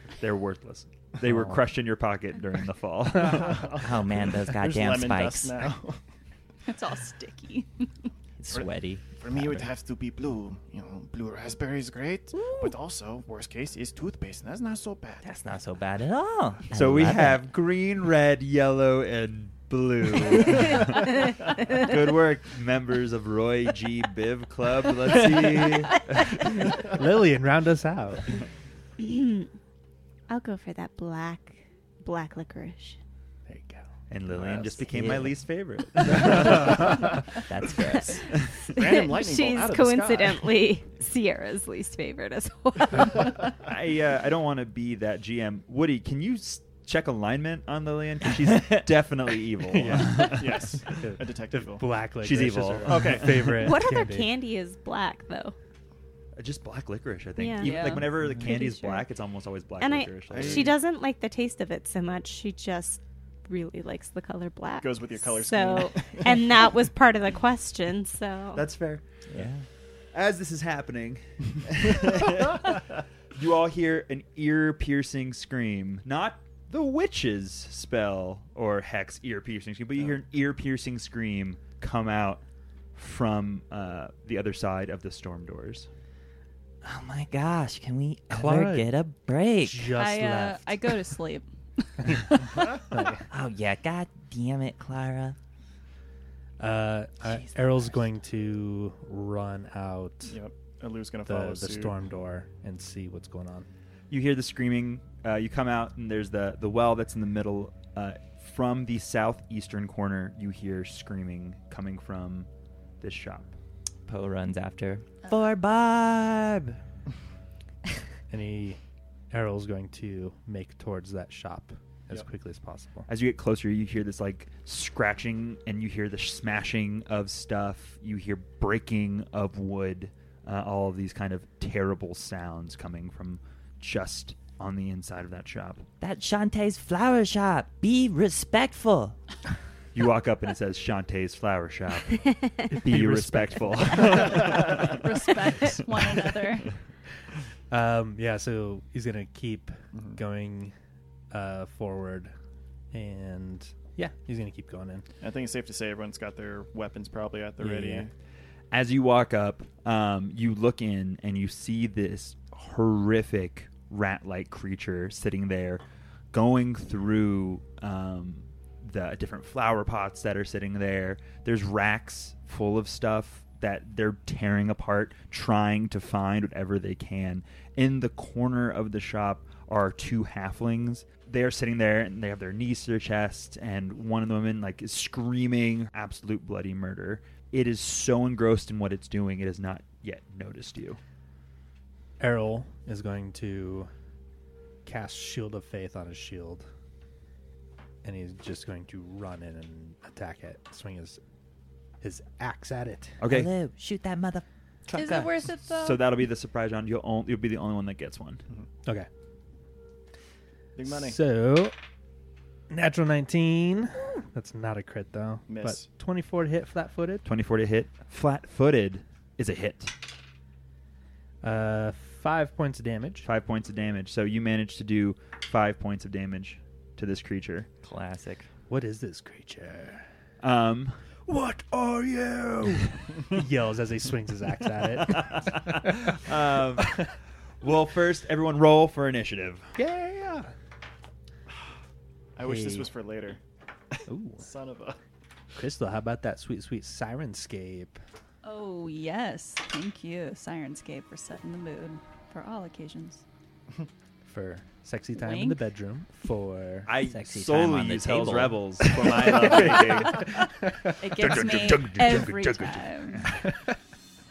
They're worthless. They were Oh. crushed in your pocket during the fall. Oh man, those There's goddamn lemon dust spikes. now. It's all sticky. It's sweaty. For me, it would have to be blue. You know, blue raspberry is great, but also, worst case, is toothpaste, and that's not so bad. That's not so bad at all. I so we love it. have green, red, yellow, and blue. Good work, members of Roy G. Biv Club. Let's see. Lillian, round us out. I'll go for that black, black licorice. There you go. And Lillian just Gross. became my Ew. least favorite. That's gross. Random lightning bolt She's out of the sky. coincidentally Sierra's least favorite as well. I uh, I don't want to be that GM. Woody, can you s- check alignment on Lillian? 'Cause she's definitely evil. Yeah. yes, a detective. will. Black licorice. She's is evil. her Okay. Favorite. what other candy is black though? Just black licorice, I think. Yeah. Even, Like Yeah. whenever the candy is sure. black, it's almost always black and I, licorice. she doesn't like the taste of it so much. She just really likes the color black. Goes with your color So, and that was part of the question. So That's fair. Yeah. As this is happening, you all hear an ear-piercing scream. Not the witch's spell or hex ear-piercing scream, but you hear an ear-piercing scream come out from uh, the other side of the storm doors. Oh my gosh, can we ever Clara- get a break? Just I, uh, left. I go to sleep. Oh yeah, god damn it, Clara. Uh, uh, She's the Errol's worst. going to run out Yep, Alu's gonna follow the, the suit. storm door and see what's going on. you hear the screaming. Uh, you come out, and there's the the well that's in the middle. Uh, from the southeastern corner, you hear screaming coming from this shop. Poe runs after. For Barb. And he, Errol's going to make towards that shop as Yep. quickly as possible. As you get closer, you hear this like scratching, and you hear the smashing of stuff. You hear breaking of wood. Uh, all of these kind of terrible sounds coming from just on the inside of that shop. That Shantae's flower shop. Be respectful. You walk up, and it says Shantae's Flower Shop. Be respectful. Respect one another. Um, yeah, so he's gonna keep Mm-hmm. going uh, forward, and yeah, he's gonna keep going in. I think it's safe to say everyone's got their weapons probably at the Yeah, ready. yeah. as you walk up, um, you look in and you see this horrific rat-like creature sitting there, going through um, the different flower pots that are sitting there. There's racks full of stuff that they're tearing apart, trying to find whatever they can. In the corner of the shop are two halflings. They are sitting there and they have their knees to their chest, and one of the women like is screaming absolute bloody murder. It is so engrossed in what it's doing, it has not yet noticed you. Errol is going to cast Shield of Faith on his shield, and he's just going to run in and attack it, swing his his axe at it. Okay, Hello, shoot that mother. Is it worth it though? so that'll be the surprise round. You'll only, you'll be the only one that gets one. Okay, Mm-hmm. Big money. so natural nineteen. That's not a crit though. Miss. But twenty four to hit flat-footed. Twenty-four to hit. Flat-footed is a hit. Uh, five points of damage. Five points of damage. So you manage to do five points of damage to this creature. Classic. What is this creature? Um, What are you? he yells as he swings his axe at it. um, well, first, everyone roll for initiative. yeah, yeah, I wish this Hey. was for later. yeah. Ooh, Son of a. Crystal, how about that sweet, sweet Sirenscape? Oh yes, thank you, Sirenscape, for setting the mood for all occasions. For sexy time in Wink. the bedroom. For I Sexy time solely on the use Hell's table. Rebels for my love making. It gets me every time.